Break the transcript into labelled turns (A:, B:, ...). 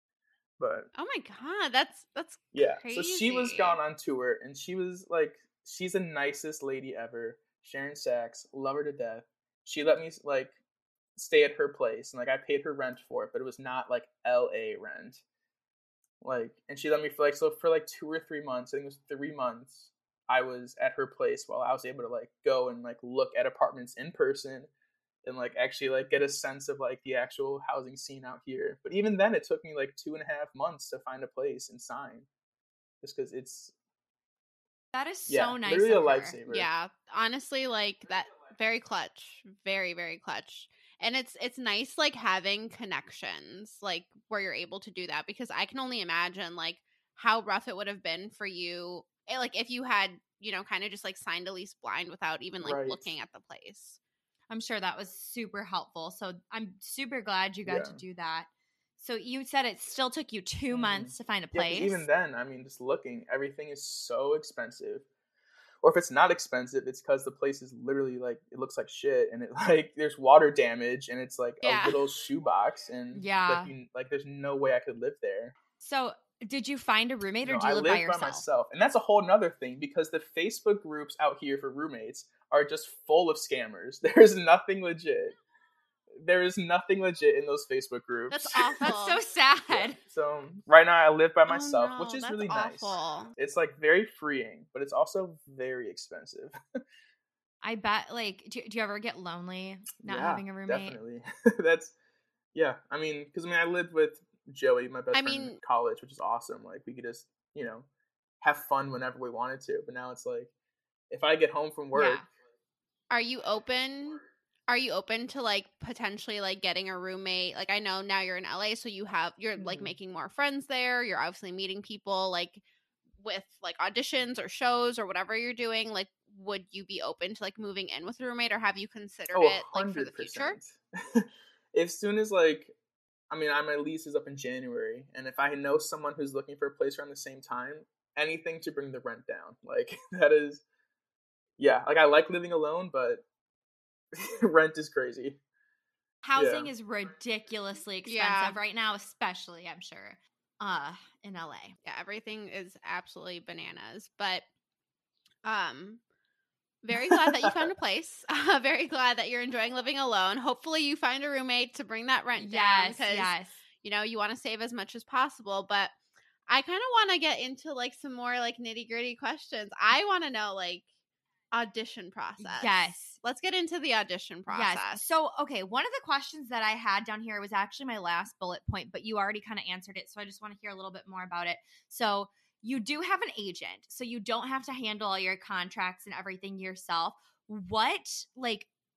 A: But
B: Oh my god, that's that's
A: yeah, so she was gone on tour, and she was like, she's the nicest lady ever. Sharon Sachs, love her to death. She let me like stay at her place, and like I paid her rent for it, but it was not like L.A. rent. Like, and she let me for like so for like two or three months. I think it was three months. I was at her place while I was able to like go and like look at apartments in person and like actually like get a sense of like the actual housing scene out here. But even then, it took me like two and a half months to find a place and sign, just because it's
C: That is so
A: yeah,
C: nice.
A: literally a lifesaver.
B: yeah. Honestly, like that very clutch. Very, very clutch. And it's it's nice like having connections like where you're able to do that because I can only imagine like how rough it would have been for you eh, like if you had, you know, kind of just like signed a lease blind without even like
A: Right.
B: looking at the place.
C: I'm sure that was super helpful. So I'm super glad you got to do that. So you said it still took you 2
A: Mhm.
C: months to find a
A: Yeah, 'cause
C: place.
A: even then, I mean, just looking, everything is so expensive. Or if it's not expensive, it's because the place is literally like it looks like shit, and it like there's water damage, and it's like
B: Yeah.
A: a little shoebox, and
C: Yeah.
A: like, you, like there's no way I could live there.
C: so did you find a roommate or
A: No,
C: do you
A: I
C: live
A: live
C: by yourself?
A: myself, and that's a whole nother thing because the Facebook groups out here for roommates are just full of scammers. There's nothing legit. There is nothing legit in those Facebook groups.
B: That's awful.
C: That's so sad.
A: Yeah. So right now I live by
B: Oh,
A: myself,
B: no,
A: which is
B: that's
A: really nice. It's like very freeing, but it's also very expensive.
C: I bet like do, do you ever get lonely not
A: Yeah,
C: having a roommate?
A: Definitely. That's yeah. I mean, because I mean, I lived with Joey, my best
B: I
A: friend in college, which is awesome. Like we could just you know have fun whenever we wanted to. But now it's like if I get home from work,
C: Yeah.
B: Are you open? Are you open to like potentially like getting a roommate? Like I know now you're in LA, so you have you're like
A: Mhm.
B: making more friends there. You're obviously meeting people like with like auditions or shows or whatever you're doing. Like, would you be open to like moving in with a roommate, or have you considered
A: oh,
B: it like for the future?
A: 100%. soon as like, I mean, I, my lease is up in January, and if I know someone who's looking for a place around the same time, anything to bring the rent down. Like that is, yeah. Like I like living alone, but rent is crazy.
C: Housing is ridiculously expensive
B: Yeah.
C: right now, especially I'm sure. Uh in LA.
B: Yeah, everything is absolutely bananas. But um very glad that you found a place. Uh, very glad that you're enjoying living alone. Hopefully you find a roommate to bring that rent down
C: Yes,
B: because
C: yes.
B: you know, you want to save as much as possible, but I kind of want to get into like some more like nitty-gritty questions. I want to know like audition process.
C: Yes.
B: Let's get into the audition process.
C: Yes. So, okay, one of the questions that I had down here was actually my last bullet point, but you already kind of answered it. So, I just want to hear a little bit more about it. So, you do have an agent, so you don't have to handle all your contracts and everything yourself. What, like,